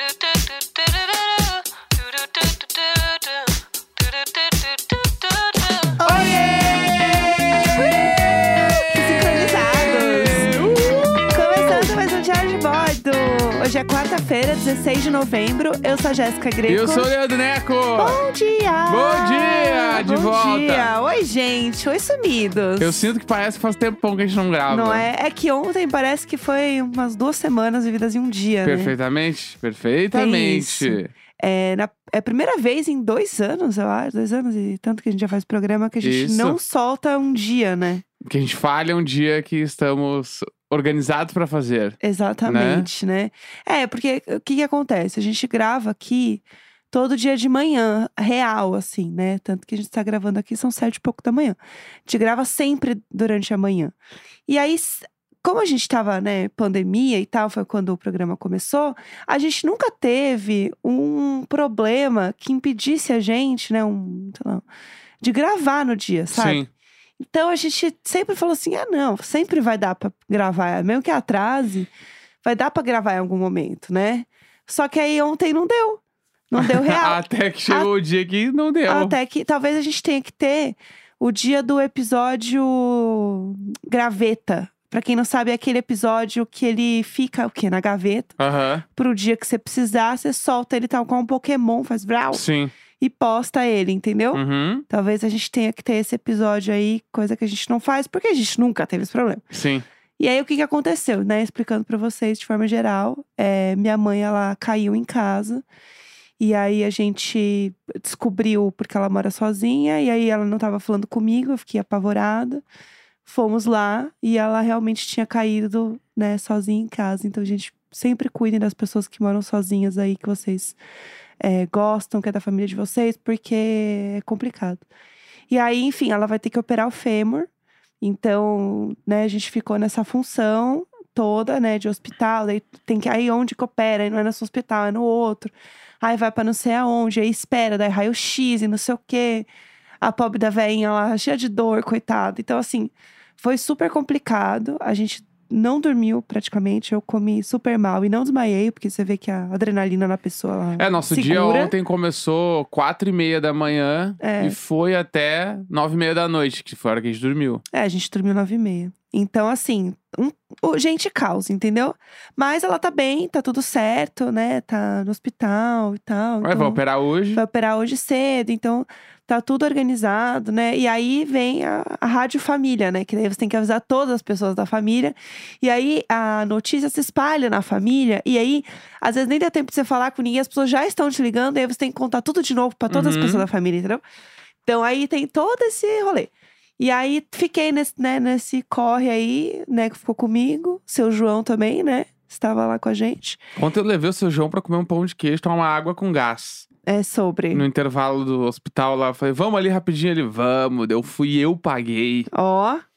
um Gordo! Hoje é quarta-feira, 16 de novembro. Eu sou a Jéssica Greco. Eu sou o Leandro Neco. Bom dia! Bom dia, de Bom volta. dia! Oi, gente! Oi, sumidos! Eu sinto que parece que faz tempão que a gente não grava. Não é? É que ontem parece que foi umas duas semanas vividas em um dia, né? Perfeitamente, Tem isso. perfeitamente. É, na- é a primeira vez em dois anos, eu acho. Dois anos e tanto que a gente já faz programa que a gente Isso. não solta um dia, né? Que a gente falha um dia que estamos organizados pra fazer. Exatamente, né? É, porque o que, que acontece? A gente grava aqui todo dia de manhã, real, assim, né? Tanto que a gente tá gravando aqui, são sete e pouco da manhã. A gente grava sempre durante a manhã. E aí, s- como a gente tava, né, pandemia e tal, foi quando o programa começou, a gente nunca teve um problema que impedisse a gente, né, um, sei lá, de gravar no dia, sabe? Sim. Então a gente sempre falou assim: ah, não, sempre vai dar pra gravar, mesmo que atrase, vai dar pra gravar em algum momento, né? Só que aí ontem não deu. Não deu real. Até que chegou o dia que não Ah, deu. Até que talvez a gente tenha que ter o dia do episódio graveta. Pra quem não sabe, é aquele episódio que ele fica o quê? Na gaveta. Aham, Pro dia que você precisar, você solta ele tal qual um Pokémon, faz brau sim. e posta ele, entendeu? Uhum, Talvez a gente tenha que ter esse episódio aí, coisa que a gente não faz, porque a gente nunca teve esse problema. sim. E aí, o que, que aconteceu, né? Explicando pra vocês de forma geral, é, minha mãe, ela caiu em casa. E aí, a gente descobriu, porque ela mora sozinha, e aí ela não tava falando comigo, eu fiquei apavorada. Fomos lá, e ela realmente tinha caído, né, sozinha em casa. Então, gente, sempre cuidem das pessoas que moram sozinhas aí, que vocês é, gostam, que é da família de vocês, porque é complicado. E aí, enfim, ela vai ter que operar o fêmur. Então, né, a gente ficou nessa função toda, né, de hospital, aí tem que aí onde que opera, aí não é nesse hospital, é no outro. Aí vai pra não sei aonde, aí espera, daí raio-x e não sei o quê. A pobre da veinha lá, cheia de dor, coitada. Então, assim, foi super complicado. A gente não dormiu praticamente, eu comi super mal e não desmaiei, porque você vê que a adrenalina na pessoa. ela É, nosso dia segura. ontem começou quatro e meia da manhã É. e foi até nove e meia da noite, que foi a hora que a gente dormiu. É, a gente dormiu nove e meia. Então, assim, um- o- gente causa, entendeu? Mas ela tá bem, tá tudo certo, né? Tá no hospital e tal. Mas então, vai operar hoje. vai operar hoje cedo, então tá tudo organizado, né? E aí vem a, a Rádio Família, né? Que daí você tem que avisar todas as pessoas da família. E aí a notícia se espalha na família. E aí, às vezes, nem dá tempo de você falar com ninguém, as pessoas já estão te ligando, e aí você tem que contar tudo de novo pra todas Uhum. as pessoas da família, entendeu? Então aí tem todo esse rolê. E aí fiquei nesse, né, nesse corre aí, né? Que ficou comigo, seu João também, né? Estava lá com a gente. Ontem eu levei o seu João pra comer um pão de queijo, tomar uma água com gás. É sobre. No intervalo do hospital lá, eu falei, vamos ali rapidinho. Ele, vamos. Eu fui, eu paguei. Ó,